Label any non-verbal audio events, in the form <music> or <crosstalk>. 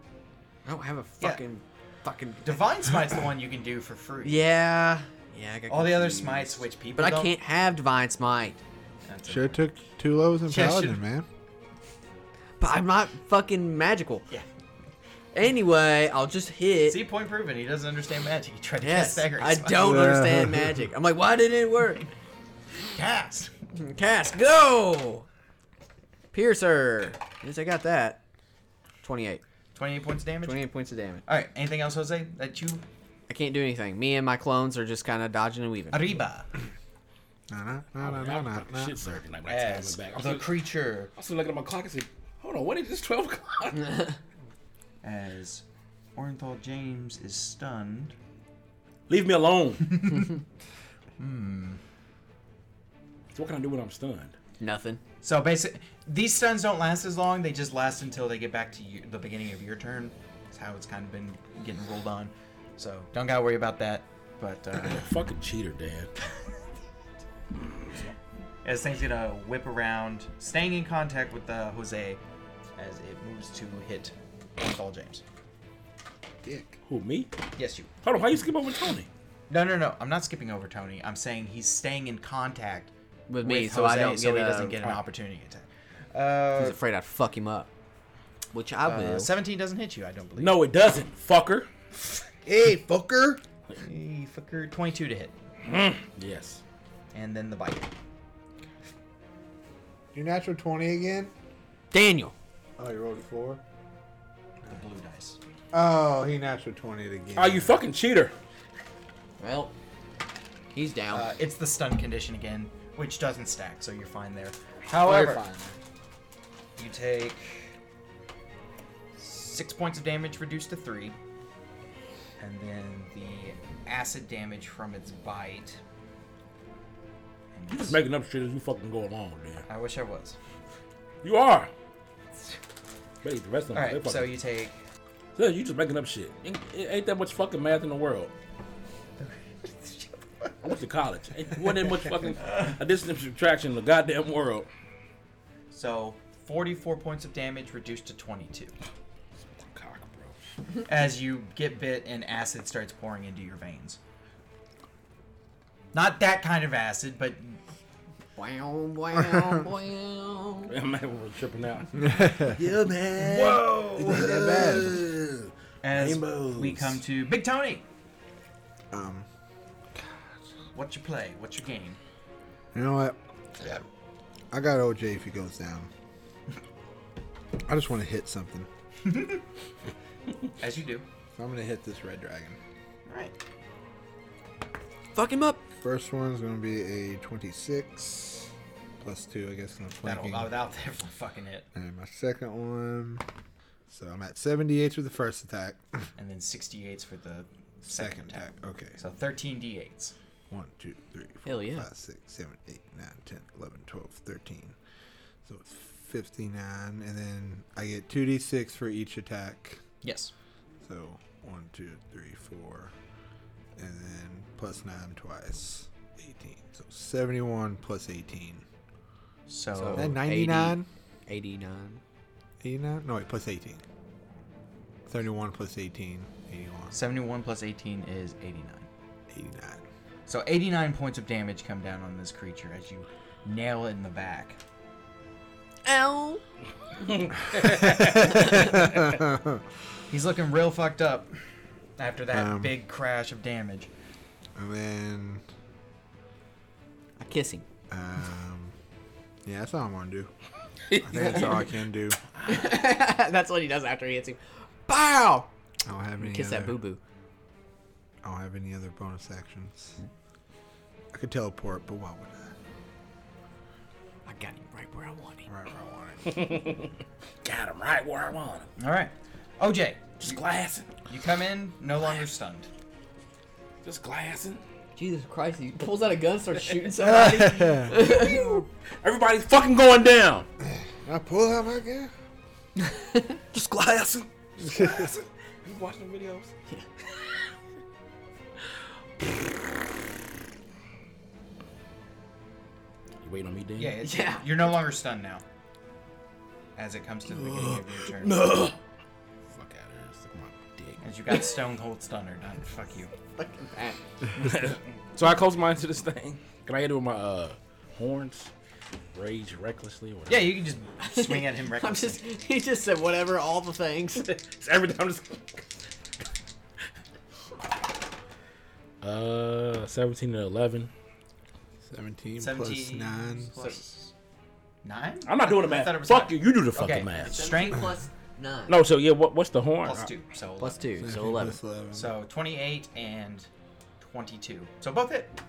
I don't have a Yeah. fucking fucking Divine Smite's the one you can do for free. Yeah. Yeah, I got All the other confused. smites, which people But I don't- can't have divine smite. That's Sure it. took two lows in Yeah, Paladin, should've- man. But I'm not fucking magical. Yeah. Anyway, I'll just hit. See, point proven. He doesn't understand magic. He tried to cast yes. staggering. I Smite. don't Yeah. understand magic. I'm like, why didn't it work? cast. Cast, go. Piercer. Yes, I got that. 28. Twenty-eight points damage. 28 points of damage. All right. Anything else, Jose? That you? I can't do anything. Me and my clones are just kind of dodging and weaving. Arriba. Nah, nah, nah, nah, nah, I'm nah, fucking nah. Shit, sir. Like, when I As back. I'm the still- creature. I'm still looking at my clock and said, hold on, what is this? 12 <laughs> o'clock? As Orenthal James is stunned. <laughs> Hmm. Leave me alone. So what can I do when I'm stunned? Nothing. So basically, these stuns don't last as long. They just last until they get back to you, the beginning of your turn. That's how it's kind of been getting rolled on. So don't gotta worry about that. But <coughs> uh, Fucking cheater, Dad. as things gonna whip around, staying in contact with uh, Jose as it moves to hit Paul James. Dick. Who me? Yes, you. Hold on. Why you skip over Tony? No, no, no. I'm not skipping over Tony. I'm saying he's staying in contact With me, with so Jose I don't so get uh, he a- doesn't get an alright. opportunity attack. I was Uh, afraid I'd fuck him up. Which I will. uh, 17 doesn't hit you, I don't believe. No, it doesn't. Fucker. Hey, <laughs> fucker. Hey, fucker. 22 to hit. Yes. And then the bite. Your natural 20 again? Daniel. Oh, you rolled a four? The blue dice. Oh, he natural 20 again. Are Oh, you fucking cheater? Well, he's down. Uh, it's the stun condition again, which doesn't stack, so Oh, you're fine there. However, you take six points of damage reduced to three, and then the acid damage from its bite. And You just making up shit as you fucking go along, man. I wish I was. You are. Wait, the rest of them. All they right, fucking, so you take Yeah, you just making up shit. Ain't, it ain't that much fucking math in the world. I went to college. Ain't wasn't that much fucking addition and subtraction in the goddamn world. <laughs> so 44 points of damage reduced to 22 Cock, bro. as you get bit and acid starts pouring into your veins. Not that kind of acid, but <laughs> Wow, wow, wow. Damn, man, we're tripping out. Yeah, man. whoa. That bad. As Rainbows. we come to Big Tony, Um, what's your play? What's your game? you know what? I got OJ if he goes down. <laughs> I just want to hit something. As you do. So I'm going to hit this red dragon. All right. Fuck him up. First one's going to be a 26 plus 2, I guess, in the That'll flanking. allow <laughs> that for a fucking hit. And my second one. So I'm at 78 with the first attack. <laughs> And then 68s for the second, Second attack. attack. Okay. So 13 d8s. 1, 2, 3, 4, Hell yeah. 5, 6, 7, 8, 9, 10, 11, 12, 13. So it's 59. And then I get 2d6 for each attack. Yes. So 1, 2, 3, 4. And then plus 9 twice. 18. So 71 plus 18. So, So- Is that 99? 99? 89. 89? No, wait, plus 18. 31 plus 18. 81. 71 plus 18 is 89. 89. So 89 points of damage come down on this creature as you nail it in the back. Ow. He's looking real fucked up after that Um. big crash of damage. And then. I kiss him. <laughs> Um, yeah, that's all I'm going to do. I think that's all I can do. That's what he does after he hits him. Bow. I don't <laughs> have any. Kiss that other- boo boo. I don't have any other bonus actions. I could teleport, but why would I? I got him right where I want him. Right where I want it. Got him right where I want him. All right. OJ, Just glassing. you come in, no longer stunned. Just glassing. Jesus Christ! He pulls out a gun, starts shooting somebody. Everybody's fucking going down. Can I pull out my gun. Just glassing. Just glassing. you watching the videos? <laughs> you waiting on me, Dan? Yeah, it's, Yeah. You're no longer stunned now. As it comes to the beginning of your turn. Fuck out of here. Suck my As you got Stone Cold Stunner done. Fuck you. Fucking bad. dick. so I close mine to this thing. Can I hit it with my uh, horns? Rage recklessly or whatever. Yeah, you can just swing at him <laughs> I'm recklessly. <laughs> just. He just said whatever. All the things. It's every time. I'm just... Uh, 17 and 11. 17, plus 17 9. plus nine. I'm not doing the I thought it math. was Fuck nine. you. You do the fucking Okay. math. Strength plus nine. No, so yeah, what, what's the horn? plus two, so Plus 11. two, so 17 eleven. plus 11. <laughs> So 28 and 22. So both hit.